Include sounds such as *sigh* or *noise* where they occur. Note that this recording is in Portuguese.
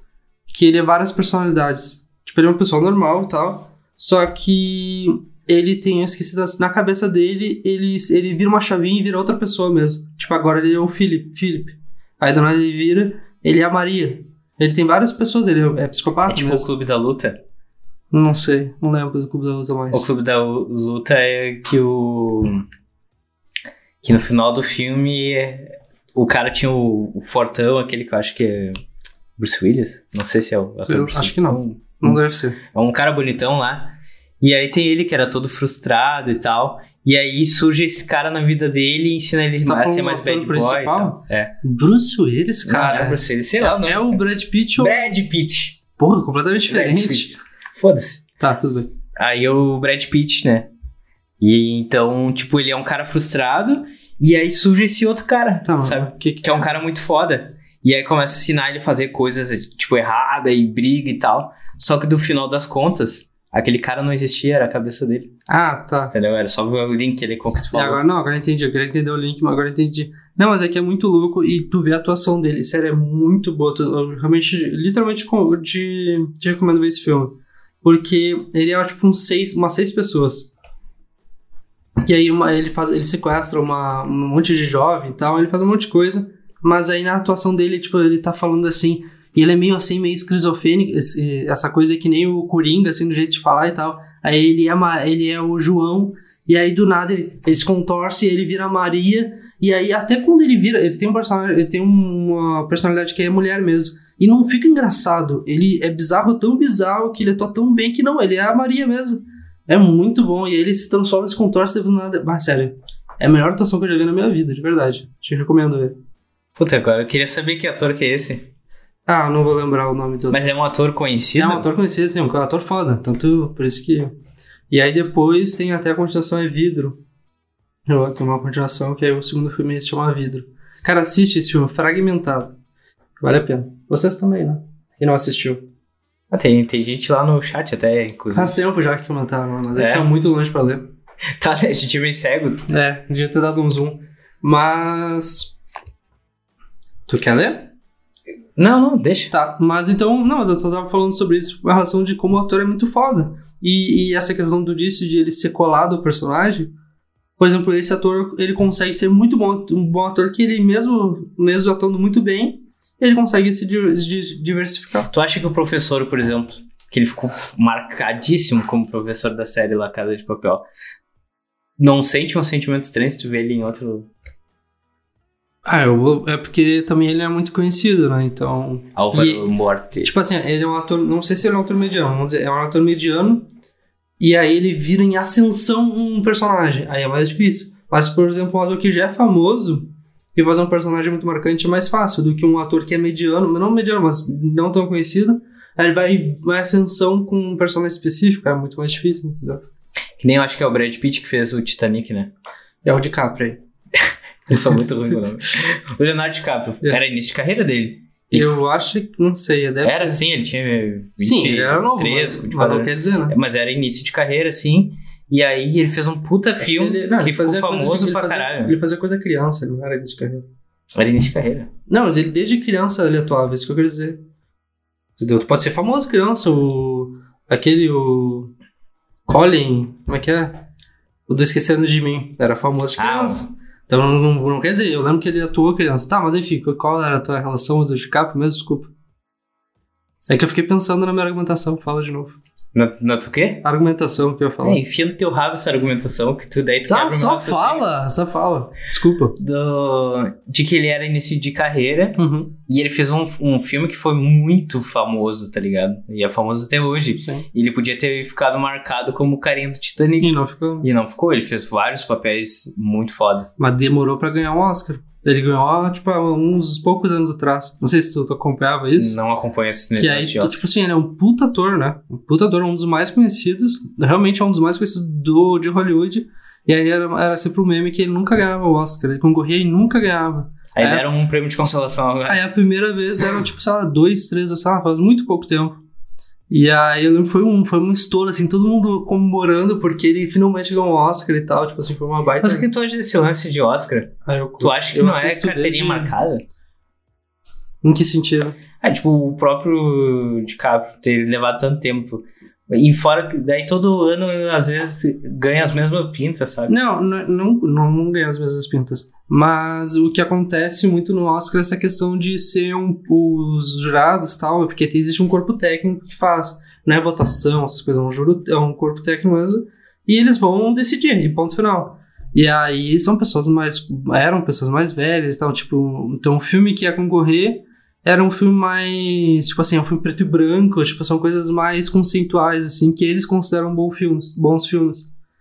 que ele é várias personalidades. Tipo, ele é uma pessoa normal e tal. Só que ele tem, eu esqueci, das- na cabeça dele, ele, ele vira uma chavinha e vira outra pessoa mesmo. Tipo, agora ele é o Philip. Philip. Aí do nada ele vira, ele é a Maria. Ele tem várias pessoas, ele é psicopata é tipo mesmo. o Clube da Luta? Não sei, não lembro do Clube da Luta mais. O clube da luta é que o. Que no final do filme é- o cara tinha o, o Fortão, aquele que eu acho que é. Bruce Willis? Não sei se é o ator Eu Bruce acho Willis. que não. Não deve ser. É um cara bonitão lá. E aí tem ele que era todo frustrado e tal. E aí surge esse cara na vida dele e ensina ele Tá a ser falando mais do bad ator boy. E principal? tal. É. Bruce Willis, Cara, é o cara. Bruce Willis, sei lá, não é é o Brad Pitt ou... Brad Pitt. Porra, completamente Brad diferente. Pitt. Foda-se. Tá, tudo bem. Aí é o Brad Pitt, né? E então, tipo, ele é um cara frustrado. E aí surge esse outro cara, Tá, mas sabe? o que que... Que é um cara muito foda. E aí começa a ensinar ele a fazer coisas, tipo, errada e briga e tal. Só que do final das contas, aquele cara não existia, era a cabeça dele. Ah, tá. Entendeu? Era só o link que ele E conquistou. agora não, agora eu entendi. Eu queria entender o link, mas agora eu entendi. Não, mas é que é muito louco e tu vê a atuação dele. Sério, é muito boa. Tu- Eu realmente, literalmente, com- te, te recomendo ver esse filme. Porque ele é tipo um seis, umas seis pessoas. E aí uma- ele, faz, ele sequestra uma, um monte de jovem e tal, ele faz um monte de coisa. Mas aí na atuação dele, tipo, ele tá falando assim. E ele é meio assim, meio esquizofrênico, esse- essa coisa é que nem o Coringa, assim, do jeito de falar e tal. Aí ele é, ma- ele é o João, e aí do nada ele, ele se contorce, ele vira Maria, e aí até quando ele vira, ele tem um personagem, ele tem uma personalidade que é mulher mesmo. E não fica engraçado, ele é bizarro, tão bizarro que ele atua tão bem que não, ele é a Maria mesmo. É muito bom, e aí ele se transforma, se contorce, do nada. Mas sério, é a melhor atuação que eu já vi na minha vida, de verdade. Te recomendo ver. Puta, agora eu queria saber que ator que é esse. Ah, não vou lembrar o nome do Mas é um ator É conhecido? um ator conhecido, assim, um ator foda. Tanto por isso que. E aí depois tem até a continuação é vidro. Eu- Tem uma continuação que aí o segundo filme se chama Vidro. Cara, assiste esse filme, fragmentado. Vale a pena. Vocês também, né? Quem não assistiu. Ah, tem, tem gente lá no chat até, inclusive. Faz tempo já que comentaram, mas é, É? que tá muito longe pra ler. *laughs* Tá, a gente é meio cego. É, devia ter dado um zoom. Mas. Tu quer ler? Não, não, deixa. Tá, mas então, não, mas eu só tava falando sobre isso com relação de como o ator é muito foda. E, e essa questão do disso de ele ser colado ao personagem, por exemplo, esse ator, ele consegue ser muito bom, um bom ator que ele mesmo, mesmo atuando muito bem, ele consegue se di- se diversificar. Tu acha que o professor, por exemplo, que ele ficou marcadíssimo como professor da série La Casa de Papel, não sente um sentimento estranho se tu vê ele em outro. Ah, eu vou, é porque também ele é muito conhecido, né? Então, Álvaro E- Morte? Tipo assim, ele é um ator. Não sei se ele é um ator mediano, vamos dizer, é um ator mediano. E aí ele vira em ascensão um personagem. Aí é mais difícil. Mas, por exemplo, um ator que já é famoso, e fazer um personagem muito marcante é mais fácil do que um ator que é mediano, não mediano, mas não tão conhecido. Aí ele vai, vai ascensão com um personagem específico, é muito mais difícil, entendeu? Que nem eu acho que é o Brad Pitt que fez o Titanic, né? É o DiCaprio aí. Eu sou muito ruim com o *laughs* nome. O Leonardo DiCaprio. É. Era início de carreira dele. E Eu acho que, não sei, é deve Era sim, ele tinha 23, Sim, ele era novo, né? mas, 24 mas não anos. quer dizer, né? Mas era início de carreira, sim. E aí ele fez um puta filme Ele- não, que ele ficou fazia coisa de- famoso ele pra fazia- caralho. Ele fazia coisa criança, ele não era de carreira. Era início de carreira. Não, mas ele desde criança ele atuava, é isso que eu quero dizer. Entendeu? Tu pode ser famoso criança, o. Aquele, o. Colin, como é que é? O do Esquecendo de Mim. Era famoso de Ah, criança. Então não, não- não quer dizer, eu lembro que ele atuou criança. Tá, mas enfim, qual era a tua relação do DiCaprio mesmo? Desculpa. É que eu fiquei pensando na minha argumentação, fala de novo. Na, na tu quê? Argumentação que eu ia falar. É, enfia no teu rabo essa argumentação que tu daí tu tá, quebra o meu só raciocínio. fala, só fala. Desculpa. Do, de que ele era início de carreira Uhum, e ele fez um, um filme que foi muito famoso, tá ligado? E é famoso até hoje. sim. Ele podia ter ficado marcado como o carinha do Titanic. E não ficou. E não ficou, ele fez vários papéis muito foda. Mas demorou pra ganhar um Oscar. Ele ganhou, tipo, há uns poucos anos atrás. Não sei se tu, tu acompanhava isso. Não acompanha esse que negócio aí, de tu, Oscar. tipo assim, ele é um puta ator, né? Um puta ator, um dos mais conhecidos. Realmente é um dos mais conhecidos do, de Hollywood. E aí era, era sempre um meme que ele nunca ganhava o Oscar. Ele concorria e nunca ganhava. Aí é. deram um prêmio de consolação agora. Aí a primeira vez deram, tipo, sei lá, dois, três, ou sei lá, faz muito pouco tempo. E aí eu lembro que foi um, foi um estouro, assim, todo mundo comemorando porque ele finalmente ganhou um Oscar e tal. Tipo assim, foi uma baita. Mas o que tu acha desse lance de Oscar? Aí eu- Tu acha que eu não é assisto carteirinha desde- marcada? Em que sentido? É, tipo, o próprio DiCaprio ter levado tanto tempo. E fora que daí todo ano, às vezes, ganha as mesmas pintas, sabe? Não, não, não, não, não ganha as mesmas pintas. Mas o que acontece muito no Oscar é essa questão de ser um, os jurados e tal, porque tem- existe um corpo técnico que faz. Não é votação, essas coisas, é um, juro, é um corpo técnico mesmo. E eles vão decidir, e ponto final. E aí são pessoas mais. eram pessoas mais velhas e tal, tipo. Então o filme que ia concorrer era um filme mais. tipo assim, é um filme preto e branco, tipo, são coisas mais conceituais, assim, que eles consideram bons filmes. Bons filmes.